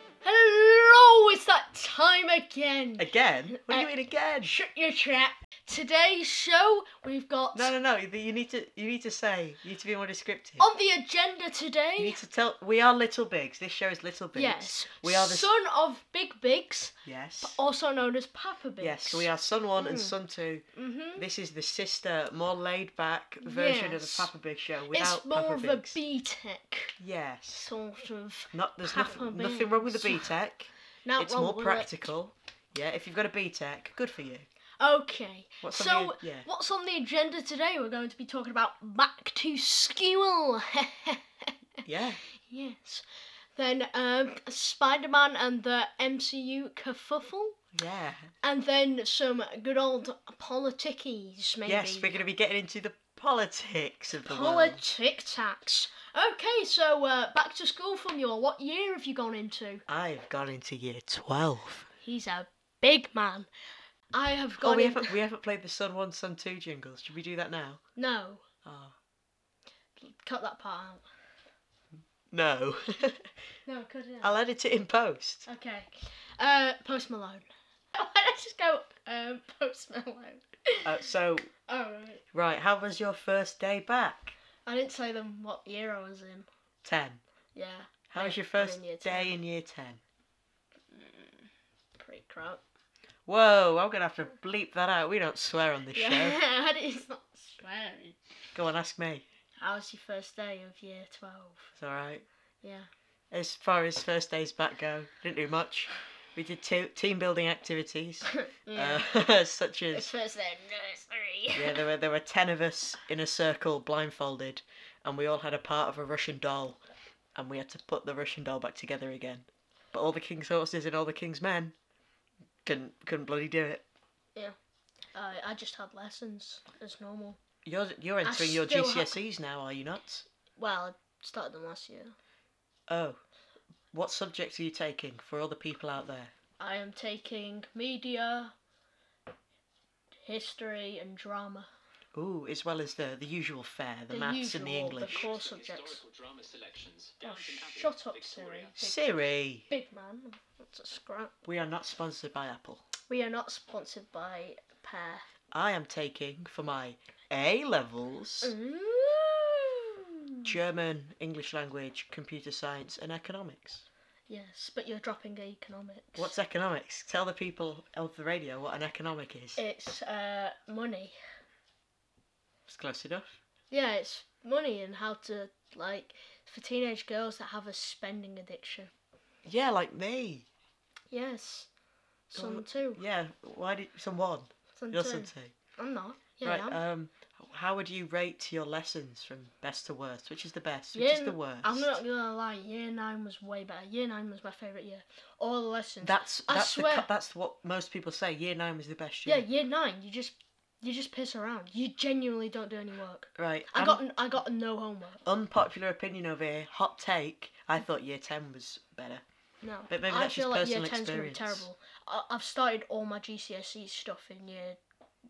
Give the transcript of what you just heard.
again. Again? What do you Uh, mean again? Shut your trap. Today's show, we've got No, no, no. You need to. You need to say. You need to be more descriptive. on the agenda You today. need to tell. We are Little Bigs. This show is Little Bigs. Yes, We are the. s- son of Big Bigs, yes. also known as Papa Bigs. Yes. We are Son One and Mm. Son Two. hmm This is the sister, more laid back version of the Yes. Papa Big show without It's more Papa of a Bigs. B Tech yes. sort of. Not there's Papa nothing, nothing wrong with the B Bigs. Tech. Now It's more practical. Yeah. If you've got a B Tech, good for you. Okay. What's so, on the, yeah. what's on the agenda today? We're going to be talking about back to school. Yeah. yes. Then um, Spider Man and the MCU kerfuffle. Yeah. And then some good old politickies, maybe. Yes. We're going to be getting into the politics of the world. Politic tax. Okay, so uh, back to school from you. all. What year have you gone into? I've gone into year twelve. He's a big man. I have gone oh, we in- haven't we haven't played the Sun One, Sun Two jingles. Should we do that now? No, Oh cut that part out. no, No, cut it out. I'll edit it in post. Okay. Uh, Post Malone. Why don't I just go um, Post Malone? Uh, so Alright. right, how was your first day back? I didn't say them what year I was in. Ten. Yeah, How was I- your I'm in first year day 10. in year ten? Mm. pretty crap. Whoa, I'm gonna have to bleep that out. We don't swear on this Yeah, show. it's not swearing. Go on, ask me. How was your first day of year 12? It's all right. Yeah. As far as first days back go, didn't do much. We did two team building activities, yeah. uh, such The as first day of nursery. yeah, there were there were ten of us in a circle, blindfolded, and we all had a part of a Russian doll, and we had to put the Russian doll back together again. But all the king's horses and all the king's men couldn't couldn't bloody do it. Uh, I just had lessons as normal. You're you're entering your still ha- GCSEs now, are you not? Well, I started them last year. Oh, what subjects are you taking for all the people out there? I am taking media, history, and drama. Ooh, as well as the the usual fare, the, The maths usual, and the English. The core subjects. Historical drama selections. Oh, Downton Abbey, shut up, Siri. Victoria. Siri, Big man. That's a scrap. we are not sponsored by Apple. We are not sponsored by Pear. I am taking for my A levels. Mm. German, English language, computer science, and economics. Yes, but you're dropping economics. What's economics? Tell the people of the radio what an economic is. It's uh, money. It's close enough. Yeah, it's money and how to, like, for teenage girls that have a spending addiction. Yeah, like me. Yes. Some Oh, too. Yeah, why did someone? Some You're too. some two. I'm not. Yeah, right. I'm. Um, how would you rate your lessons from best to worst? Which is the best? Which Yeah, is the worst? I'm not gonna lie, year nine was way better. Year nine was my favourite year. All the lessons. That's I that's the swear- cu- that's what most people say. Year nine was the best yeah, year. year nine, you just you just piss around. You genuinely don't do any work. Right. I un- got n- I got no homework. unpopular opinion over here. Hot take. I thought year ten was better. No. But maybe I that's feel just like year personal 10's gonna be experience. terrible. I, I've started all my GCSE E stuff in year